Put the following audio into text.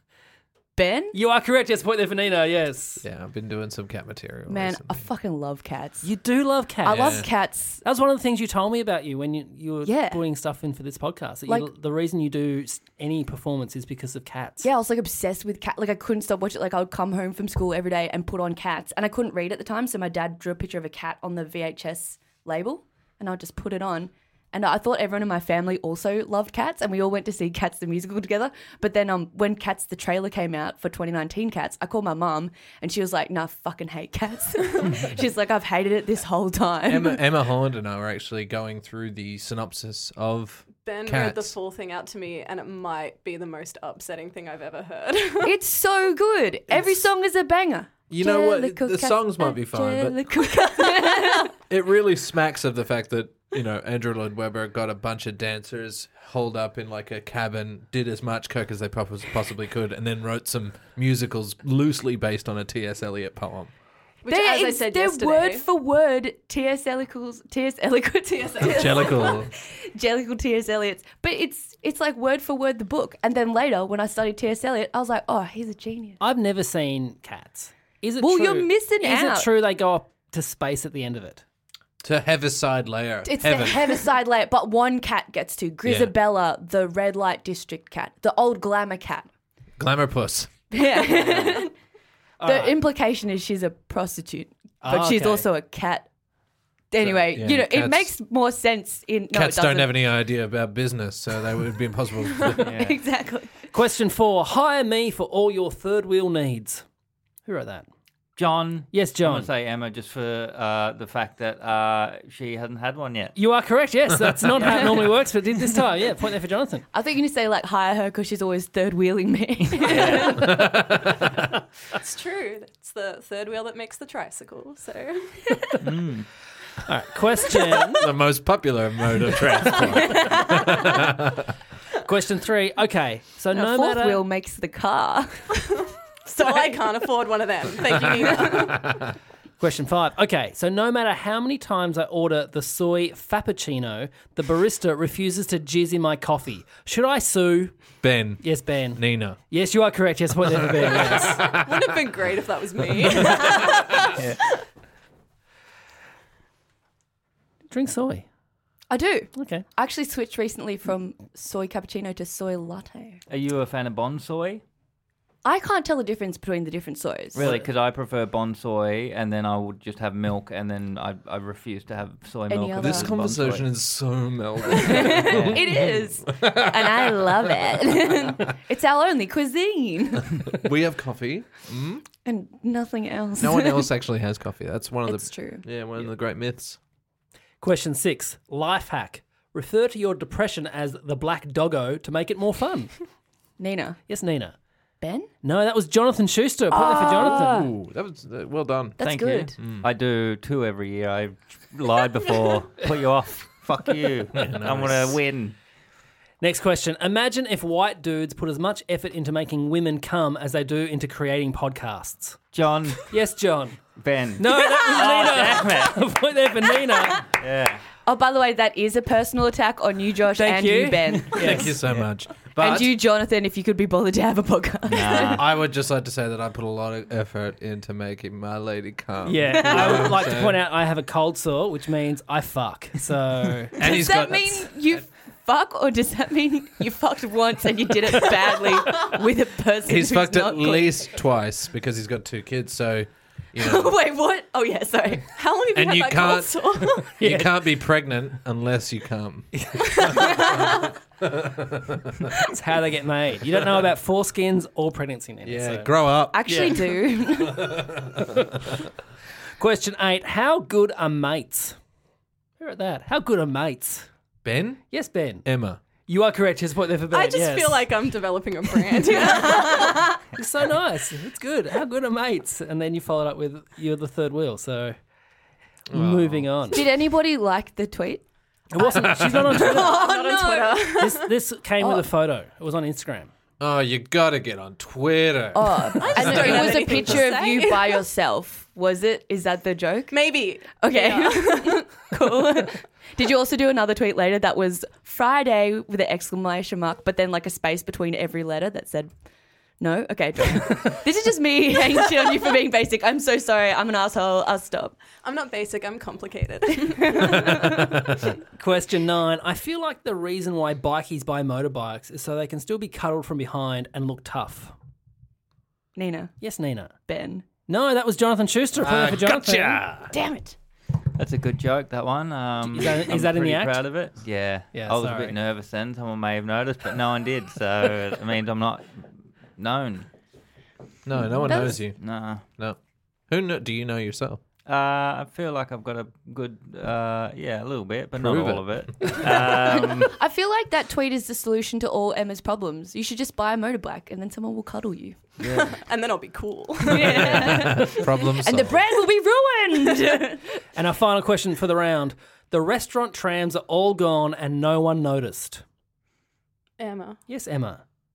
Ben? you are correct. Yes, point there for Nina. Yes, Yeah, I've been doing some cat material. Man, I recently. fucking love cats. you do love cats. I love cats. That was one of the things you told me about you when you, you were Yeah. putting stuff in for this podcast. That you, Like- the reason you do s- any performance is because of cats. Yeah, I was like obsessed with cat. Like I couldn't stop watching. Like I would come home from school every day and put on cats, and I couldn't read at the time, so my dad drew a picture of a cat on the VHS label, and I would just put it on. And I thought everyone in my family also loved cats, and we all went to see Cats the musical together. But then, um, when Cats the trailer came out for 2019 Cats, I called my mum, and she was like, "Nah, I fucking hate cats." She's like, "I've hated it this whole time." Emma, Emma Holland and I were actually going through the synopsis of Ben read the Cats. full thing out to me, and it might be the most upsetting thing I've ever heard. It's so good. Every song is a banger. You know what? Jellicle The cat, songs might be fine, but- Jellicle cat. It really smacks of the fact that, you know, Andrew Lloyd Webber got a bunch of dancers holed up in like a cabin, did as much coke as they pos- possibly could, and then wrote some musicals loosely based on a T.S. Eliot poem. Which, They're- as I it's- said they're yesterday, word for word T.S. Eliot's T.S. Eliot T.S. Jellicle. Jellicle T.S. Eliot's. But it's it's like word for word the book. And then later when I studied T.S. Eliot, I was like, oh, he's a genius. I've never seen cats. Is it Well, true? you're missing Is out. it true they go up to space at the end of it? to Heaviside Layer. It's Heaven. the Heaviside Layer, but one cat gets to Grisabella, the red light district cat, the old glamour cat. Glamour Puss. Yeah. the Alright. implication is she's a prostitute, but Ah, she's okay. also a cat. Anyway, yeah, you know, cats- it makes more sense in no, Cats it don't doesn't. have any idea about business, so they would be impossible. exactly. Question four: Hire me for all your third wheel needs. Who wrote that? John. Yes, I'm John. gonna say Emma just for uh, the fact that uh, she hasn't had one yet. You are correct. Yes, that's not how it normally works, but it did this time. Yeah, point there for Jonathan. I think you need to say like hire her because she's always third wheeling me. It's true. It's the third wheel that makes the tricycle. So All right. Question the most popular mode of transport. question three. Okay, so no, no, fourth matter wheel makes the car. so I can't afford one of them. Thank you, Nina. Question five. Okay, so no matter how many times I order the soy fappuccino, the barista refuses to jizz in my coffee. Should I sue? ben. Yes, Ben. Nina. Yes, you are correct. Yes, point there for Ben. Yes. Would have been great if that was me. Drink soy. I do. Okay. I actually switched recently from soy cappuccino to soy latte. Are you a fan of bonsai? I can't tell the difference between the different soys. Really? Because I prefer bonsai, and then I would just have milk, and then I, I refuse to have soy Any milk. other- This Uh, conversation is so Melbourne. It Mm. is, and I love it. it's our only cuisine we have coffee. and nothing else. No one else actually has coffee. That's one of It's the true. yeah one of the great myths. Question six. Life hack. Refer to your depression as the black doggo to make it more fun. Nina, Yes, Nina. Ben. No, that was Jonathan Schuster. Point there for Jonathan. Ooh, that was uh, well done. That's Mm. Thank good. you. I do two every year. I lied before. Put you off. Fuck you. I'm gonna win. Next question. Imagine if white dudes put as much effort into making women come as they do into creating podcasts. John, Yes, John. Ben. No, that Damn was it. Nina. Point there for Nina. Oh, by the way, that is a personal attack on you, Josh, Thank and you. you, Ben. Thank you so much. and But you, Jonathan, if you could be bothered to have a podcast. I would just like to say that I put a lot of effort into making my lady Um, come. Yeah, I would like to So- point out I have a cold sore, which means I fuck. So And he's Does that got mean you fuck, or does that mean you fucked once and you did it badly with a person? he's who's fucked not at good? least twice because he's got two kids. So you know. Wait, what? Oh yeah, sorry. How long have you And had you that can't- cold sore? You can't be pregnant unless you come. that's how they get made. You don't know about foreskins or pregnancy, Nina. Yeah, so- grow up. Actually, do Question eight. How good are mates? Where at that? How good are mates? ben, Yes, Ben. Emma. You are correct. Here's a point there for Ben. I just yes. feel like I'm developing a brand. It's so nice. It's good. How good are mates? And then you followed up with you're the third wheel. So moving on. did anybody like the tweet? It wasn't. She's not on Twitter. Not on Twitter. Oh. This, this came with a photo. It was on Instagram. Oh, you gotta get on Twitter. Oh, and don't it have was a anything to picture of say. you by yourself. Was it? Is that the joke? Maybe. Okay, Yeah. cool. Did you also do another tweet later that was Friday with an exclamation mark, but then like a space between every letter that said no? Okay, this is just me hanging shit on you for being basic. I'm so sorry. I'm an asshole. I'll stop. I'm not basic, I'm complicated. Question nine. I feel like the reason why bikies buy motorbikes is so they can still be cuddled from behind and look tough. Nina, Yes, Nina. Ben. No, that was Jonathan Schuster. Uh, for Jonathan. gotcha. Damn it. That's a good joke, that one. Um, Is that- I'm is that in the pretty act? proud of it. Yeah. Yeah, I was a sorry. bit nervous then. Someone may have noticed, but no one did. So it means I'm not known. No, no one That knows was- you. No. No. Who kno- do you know yourself? Uh, I feel like I've got a good, uh, yeah, a little bit, but Prove not all of it. Um, I feel like that tweet is the solution to all Emma's problems. You should just buy a motorbike and then someone will cuddle you. and then I'll be cool. Problem And the brand will be ruined. And our final question for the round. The restaurant trams are all gone and no one noticed. Emma, Yes, Emma.